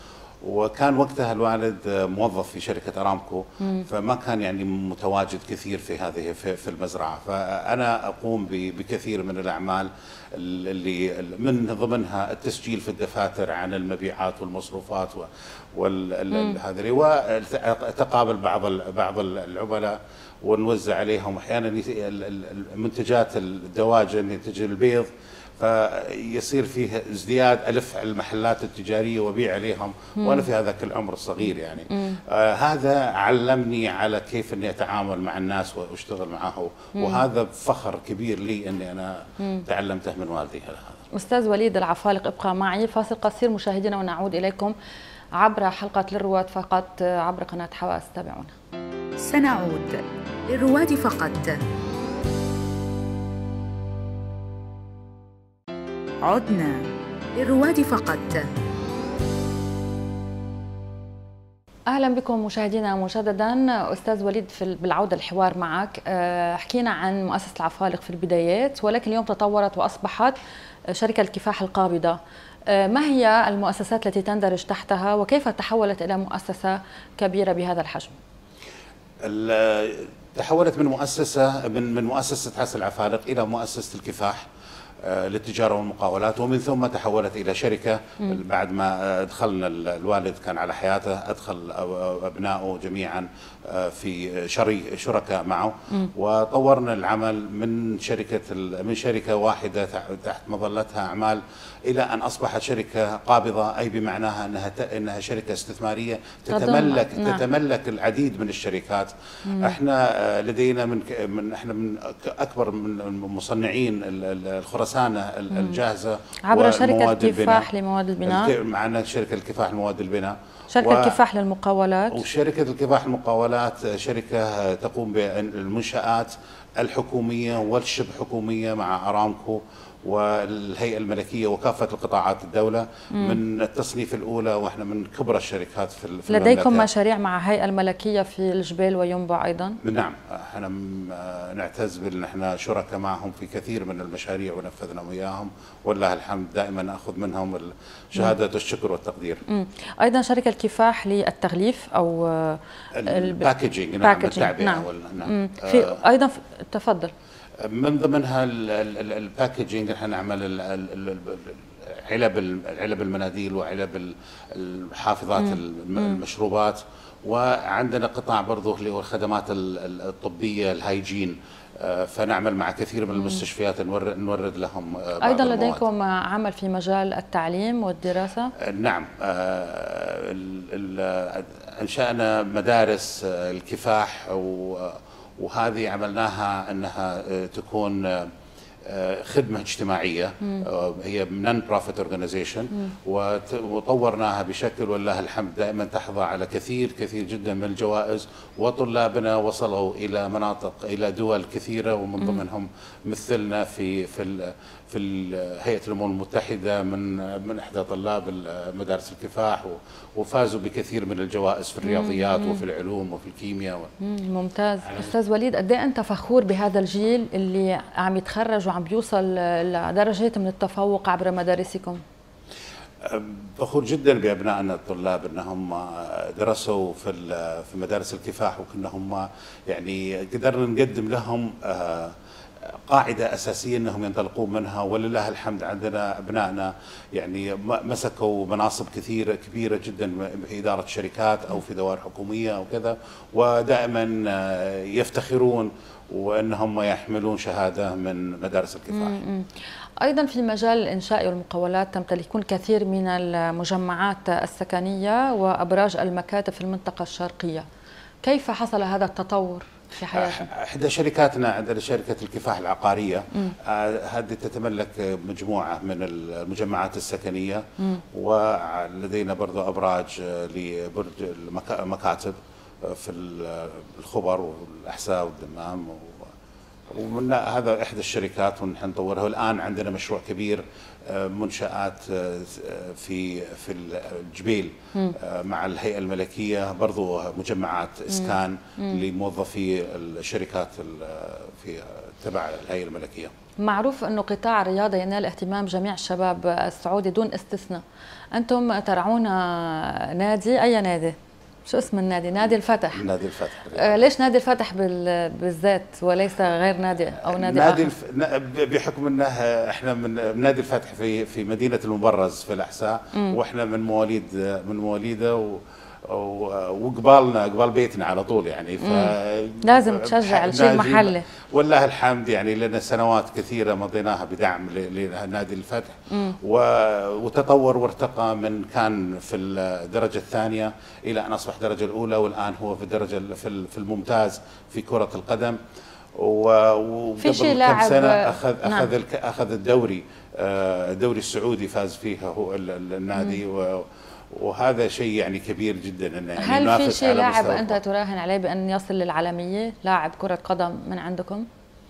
وكان وقتها الوالد موظف في شركة أرامكو فما كان يعني متواجد كثير في هذه في, المزرعة. فأنا أقوم بكثير من الأعمال اللي من ضمنها التسجيل في الدفاتر عن المبيعات والمصروفات وهذه وتقابل بعض بعض العملاء ونوزع عليهم. أحيانا منتجات الدواجن ينتج البيض فيصير فيه ازدياد ألف المحلات التجارية وبيع عليهم مم. وأنا في هذاك العمر الصغير يعني. آه هذا علمني على كيف إني أتعامل مع الناس وأشتغل معه وهذا فخر كبير لي إني أنا مم. تعلمته من والدي هذا. أستاذ وليد العفالق ابقى معي. فاصل قصير مشاهدينا ونعود إليكم عبر حلقة للرواد فقط عبر قناة حواس. تابعونا. سنعود للرواد فقط. عدنا للرواد فقط. أهلا بكم مشاهدينا مجددا أستاذ وليد في بالعودة الحوار معك آه، حكينا عن مؤسسة العفالق في البدايات ولكن اليوم تطورت وأصبحت شركة الكفاح القابضة. آه، ما هي المؤسسات التي تندرج تحتها وكيف تحولت إلى مؤسسة كبيرة بهذا الحجم؟ تحولت من مؤسسة من من مؤسسة حسن العفالق إلى مؤسسة الكفاح. آه، للتجارة والمقاولات ومن ثم تحولت إلى شركة مم. بعد ما دخلنا الوالد كان على حياته أدخل أبنائه جميعا آه، في شري شركاء معه. وطورنا العمل من شركة من شركة واحدة تحت مظلتها أعمال إلى أن أصبحت شركة قابضة أي بمعناها أنها أنها شركة استثمارية تتملك نعم. تتملك العديد من الشركات. إحنا آه، لدينا من من إحنا من أكبر من مصنعين الخرسانه الجاهزة عبر شركة كفاح لمواد البناء. معنا شركة الكفاح لمواد البناء. شركة و... الكفاح للمقاولات. وشركة الكفاح للمقاولات شركة تقوم بالمنشآت الحكومية والشبه حكومية مع أرامكو والهيئة الملكية وكافة القطاعات الدولة مم. من التصنيف الأولى وإحنا من كبرى الشركات في, في لديكم المملكة. مشاريع مع الهيئة الملكية في الجبال وينبع أيضا؟ نعم إحنا نعتز بأن إحنا شركاء معهم في كثير من المشاريع ونفذنا وياهم ولله الحمد دائما نأخذ منهم شهادة. الشكر والتقدير. مم. أيضا شركة الكفاح للتغليف أو الباكجينج نعم التعبئة نعم. نعم. في آه. أيضا تفضل من ضمنها الباكجينج إحنا نعمل علب علب المناديل وعلب الحافظات المشروبات. وعندنا قطاع برضه اللي هو الخدمات الطبية الهايجين. آه، فنعمل مع كثير من المستشفيات نورد لهم آه، أيضا لديكم عمل في مجال التعليم والدراسة؟ آه، نعم. أنشأنا مدارس الكفاح وهذه عملناها أنها آه، تكون آه، آه، خدمة اجتماعية هي نون بروفيت اورجانيزيشن وطورناها بشكل والله الحمد. دائما تحظى على كثير كثير جدا من الجوائز وطلابنا وصلوا إلى مناطق إلى دول كثيرة ومن ضمنهم مثلنا في في في هيئة الأمم المتحدة من من إحدى طلاب مدارس الكفاح وفازوا بكثير من الجوائز في الرياضيات مم. وفي العلوم وفي الكيمياء ممتاز أستاذ وليد قد إيه أنت فخور بهذا الجيل اللي عم يتخرج وعم بيوصل لدرجات من التفوق عبر مدارسكم فخور جدا بأبنائنا الطلاب انهم درسوا في في مدارس الكفاح وكنا هم يعني قدرنا نقدم لهم آه، قاعدة أساسية أنهم ينطلقون منها ولله الحمد عندنا أبنائنا يعني مسكوا مناصب كثيرة كبيرة جدا في إدارة شركات أو في دوائر حكومية أو كذا ودائما يفتخرون وأنهم يحملون شهادة من مدارس الكفاح. أيضا في مجال الإنشاء والمقاولات تمتلكون كثير من المجمعات السكنية وأبراج المكاتب في المنطقة الشرقية. كيف حصل هذا التطور؟ في إحدى شركاتنا عندنا شركة الكفاح العقارية. آه هذه تتملك مجموعة من المجمعات السكنية. مم. ولدينا برضو أبراج لبرج المكاتب آه، في الخبر والأحساء والدمام. ومن هذا إحدى الشركات ونحن نطورها. والان عندنا مشروع كبير منشآت آه، في في الجبيل آه، مع الهيئة الملكية برضو مجمعات إسكان لموظفي الشركات ال- في تبع الهيئة الملكية. معروف إنه قطاع الرياضه ينال اهتمام جميع الشباب السعودي دون استثناء. أنتم ترعون نادي أي نادي؟ شو اسم النادي؟ نادي الفتح. نادي الفتح. آه، ليش نادي الفتح بال- بالذات وليس غير نادي أو نادي, نادي آخر؟ الف... بحكم إنه إحنا من نادي الفتح في في مدينة المبرز في الأحساء وإحنا من مواليد من مواليده و... وقبالنا قبال بيتنا على طول يعني ف لازم تشجع الشيء المحلي. والله الحمد يعني لنا سنوات كثيرة مضيناها بدعم لنادي الفتح. وتطور وارتقى من كان في الدرجة الثانية إلى أن أصبح الدرجه الأولى والآن هو في الدرجه ال- في ال- في الممتاز في كرة القدم. وقبل كم سنة اخذ نعم. اخذ الك- أخذ الدوري آه، الدوري السعودي فاز فيها هو ال- ال- النادي و... وهذا شيء يعني كبير جدا إنه يعني هل في شيء لاعب أنت تراهن عليه بأن يصل للعالمية؟ لاعب كرة قدم من عندكم؟